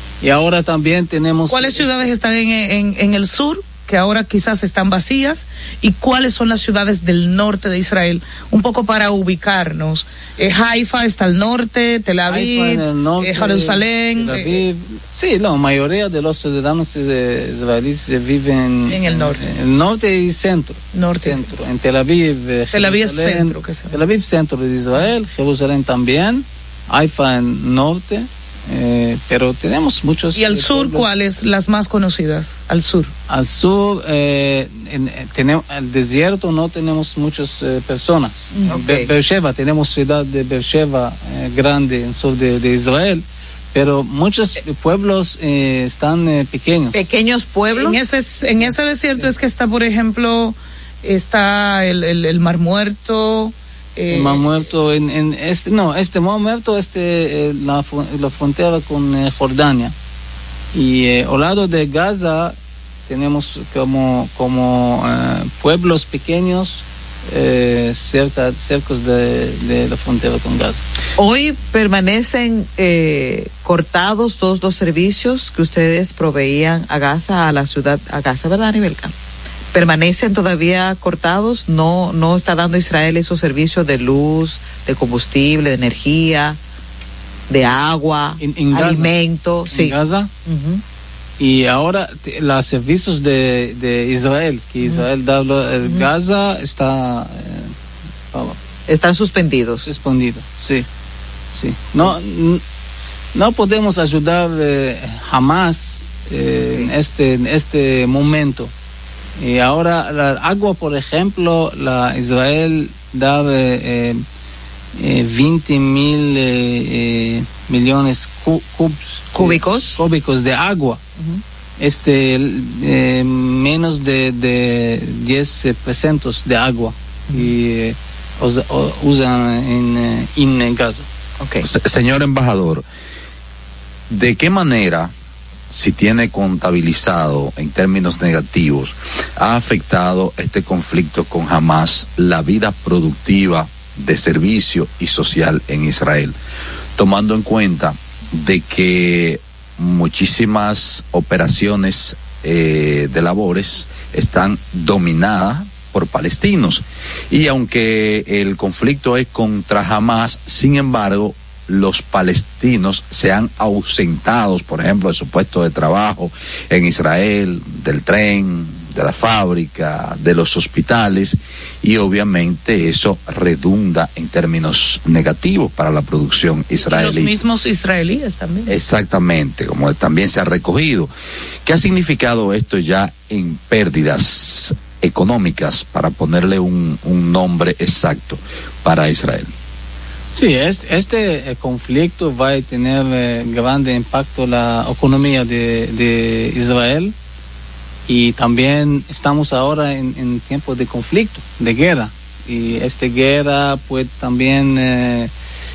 Y ahora también tenemos... ¿Cuáles ciudades están en, en, en el sur? Que ahora quizás están vacías y cuáles son las ciudades del norte de Israel, un poco para ubicarnos. Eh, Haifa está al norte, Tel Aviv, el norte, eh, Jerusalén, Tel eh, Aviv. sí, la mayoría de los ciudadanos israelíes eh, viven En el norte. En el norte y centro. Norte y centro. En Tel Aviv. eh, Tel Aviv es centro, que Tel Aviv centro de Israel, Jerusalén también, Haifa en norte, eh, pero tenemos muchos. y al eh, sur. ¿cuáles? Las más conocidas, al sur. Al sur, eh, en- en- tenemos, al desierto no tenemos muchas eh, personas. Ok. Be- Beersheba, tenemos ciudad de Beersheba eh, grande en el sur de, de Israel, pero muchos pueblos eh, están eh, pequeños. Pequeños pueblos. En ese, en ese desierto es que está, por ejemplo, está el, el, el Mar Muerto. Eh, Mar Muerto, en, en este, no, este Mar Muerto, este, eh, la, la frontera con eh, Jordania. Y eh, al lado de Gaza tenemos como, como eh, pueblos pequeños eh, cerca, cerca de, de la frontera con Gaza. Hoy permanecen cortados todos los servicios que ustedes proveían a Gaza, a la ciudad, a Gaza, ¿verdad, Anibelka? Permanecen todavía cortados, no, no está dando Israel esos servicios de luz, de combustible, de energía, de agua, En- en Gaza. alimento, En. Gaza. Y ahora los servicios de, de Israel, que Israel da, eh, Gaza está eh, Están suspendidos. suspendido, sí, sí. No, no podemos ayudar eh, jamás eh, en este en este momento. Y ahora la agua, por ejemplo, la Israel da eh, eh, eh, 20 mil eh, eh, millones cu- cubs- Cúbicos. cúbicos de agua. Este, eh, menos de, de 10 eh, presentos de agua y eh, us- o- usan en, eh, en Gaza. Se- Señor embajador, ¿de qué manera, si tiene contabilizado en términos negativos, ha afectado este conflicto con Hamas la vida productiva de servicio y social en Israel? Tomando en cuenta de que muchísimas operaciones eh, de labores están dominadas por palestinos. Y aunque el conflicto es contra Hamas, sin embargo, los palestinos se han ausentado, por ejemplo, de su puesto de trabajo en Israel, del tren, de la fábrica, de los hospitales, y obviamente eso redunda en términos negativos para la producción Los israelí. mismos israelíes también. Exactamente, como también se ha recogido. ¿Qué ha significado esto ya en pérdidas económicas, para ponerle un, un nombre exacto para Israel? Sí, es- este eh, conflicto va a tener eh, grande impacto en la economía de, de Israel y también estamos ahora en, en tiempos de conflicto, de guerra. Y esta guerra puede también eh, eh,